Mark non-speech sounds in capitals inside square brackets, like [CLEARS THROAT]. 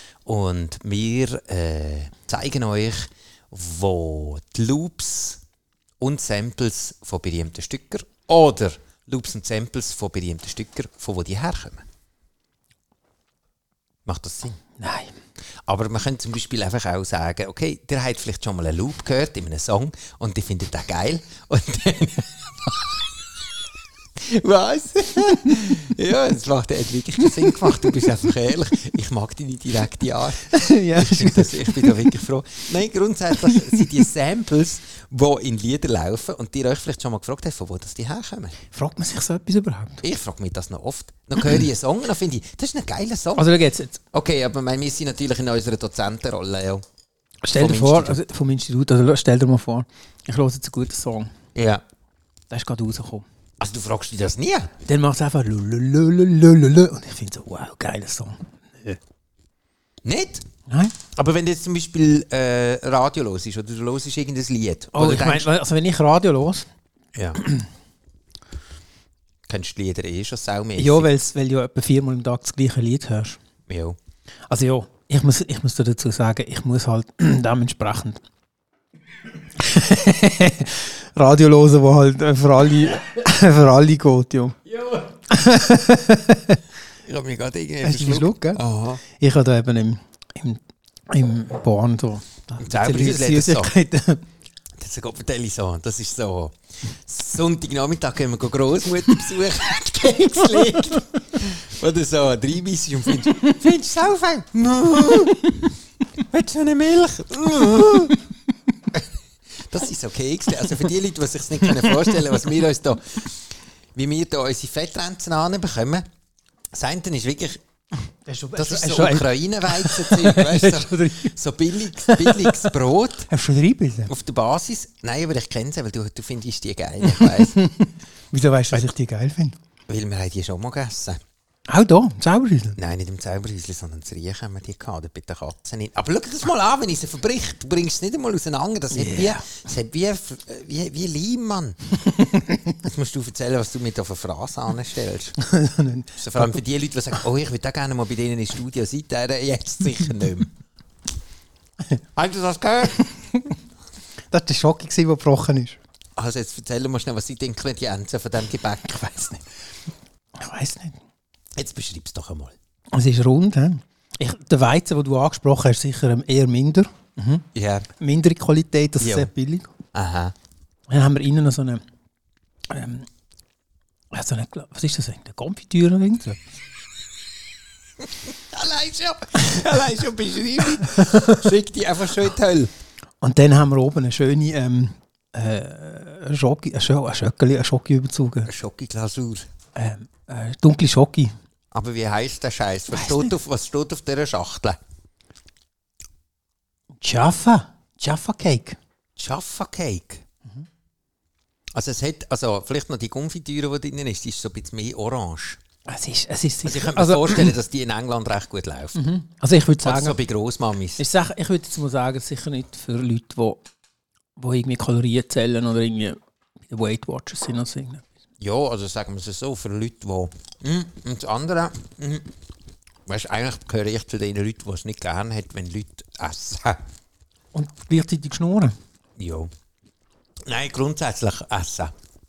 Und wir äh, zeigen euch, wo die Loops und Samples von berühmten Stücker oder Loops und Samples von berühmten Stücker, von wo die herkommen. Macht das Sinn? Nein. Aber man könnte zum Beispiel einfach auch sagen, okay, der hat vielleicht schon mal einen Loop gehört in einem Song und die findet den geil. Und dann. [LAUGHS] Was? [LAUGHS] ja, es macht hat wirklich keinen Sinn gemacht. Du bist einfach ehrlich. Ich mag deine direkte Art. [LAUGHS] [LAUGHS] ja, Ich bin, das, ich bin da wirklich froh. Nein, grundsätzlich sind die Samples, die in Lieder laufen und die ihr euch vielleicht schon mal gefragt habt, von wo das die herkommen. fragt man sich so etwas überhaupt? Ich frage mich das noch oft. Dann höre ich einen Song und dann finde ich, das ist ein geiler Song. Also, schau jetzt. jetzt. Okay, aber mein, wir sind natürlich in unserer Dozentenrolle. Ja. Stell Vom dir vor, Institut. also vom Institut, also stell dir mal vor, ich höre jetzt einen guten Song. ja. Der ist gerade rausgekommen. Also du fragst dich das nie? Dann macht es einfach lululululululul und ich finde so, wow, geiler Song. Nicht? Nein? Aber wenn du jetzt zum Beispiel äh, Radio los ist oder du los ist irgendein Lied. Oh, oder ich meine, also wenn ich Radio los, [CLEARS THROAT] Ja. Kennst du die Lieder eh schon saumäßig? ja, weil's, weil du ja etwa viermal am Tag das gleiche Lied hörst. ja. Also ja, ich muss, ich muss dir dazu sagen, ich muss halt [CLEARS THROAT] dementsprechend [LAUGHS] Radio hören, wo halt äh, für alle, [LAUGHS] für alle geht, ja. Ich habe mich gerade irgendwie Hast du einen Schluck, gell? Aha. Ich habe da eben im, im, im Born so Zauberhäusle hat das so. [LAUGHS] Süßigkeiten. Das ist ein Gottverdeli so. Das ist so. Sonntagnachmittag gehen wir [LAUGHS] Großmutter besuchen. Keks liegt. Oder so. Drei Bissi und findest Findest du Saufen? [LAUGHS] Willst du eine Milch? [LAUGHS] das ist so Kekse. Also für die Leute, die sich nicht können vorstellen können, was wir uns da, wie wir da unsere Fettrenzen anbekommen. Das eine ist wirklich Das ist schon, das ist so schon ein- Ukraine-Weizenzeug, [LAUGHS] weißt du? Hast So, du drin? so billiges, billiges Brot Hast du schon drei Bilder? auf der Basis. Nein, aber ich kenne sie, weil du, du findest die geil, ich weiss. Wieso weißt du, dass ich die geil finde? weil wir haben die schon mal gegessen. Auch da, im Zauberhäusle. Nein, nicht im Zauberhäuschen, sondern zu Riechen haben wir die gehabt, oder bei den Katzen nicht. Aber schau dir das mal an, wenn ich sie verbrich, du bringst es nicht einmal auseinander. Das hat, wie, das hat wie, wie, wie Leim, Mann. Jetzt musst du erzählen, was du mir da für Phrase anstellst. so, vor allem für die Leute, die sagen, oh, ich würde da gerne mal bei denen ins Studio sein, der jetzt sicher nicht mehr. Hast du das gehört? [LAUGHS] Das war der Schock, der gebrochen ist. Also jetzt erzähl mal schnell, was sind die Ingredienzen von diesem Gebäck? Ich weiß nicht. Ich weiß nicht. Jetzt beschreib es doch einmal. Es ist rund. He? Ich, der Weizen, den du angesprochen hast, ist sicher ähm, eher minder. Ja. Mindere Qualität, das ist Ja. sehr billig. Aha. Dann haben wir innen noch so eine. Ähm, ja, so eine Gla- was ist das eigentlich? Eine Konfitüre oder irgendwas? Allein [LAUGHS] schon, allein schon beschreiben. [LAUGHS] Schick die einfach schon in die Hölle. Und dann haben wir oben eine schöne ähm, äh, Schocke, ein Schö- ein Schöckeli, ein Schocke überzogen. Eine Schokoglasur. Ähm, äh, dunkle Schocke. Aber wie heisst der Scheiß? Was, steht auf- was steht auf dieser Schachtel? Jaffa. Jaffa Cake. Jaffa Cake. Also es hat, also vielleicht noch die Konfitüre, die drin ist, die ist so ein bisschen mehr orange. Es ist, es Also ist ich sicher. könnte mir Also, vorstellen, dass die in England recht gut laufen. also ich würde Also sagen, so bei Grossmamis. ich, sag, ich würde jetzt mal sagen, sicher nicht für Leute, die wo, wo irgendwie Kalorien zählen oder irgendwie bei den Weight Watchers sind oder so. irgendetwas. Ja, also sagen wir es so, für Leute, die. Mm, und das andere, mm, weißt du, eigentlich gehöre ich zu den Leuten, die es nicht gerne hat, wenn Leute essen. Und gleichzeitig schnurren. ja. Nein, grundsätzlich essen.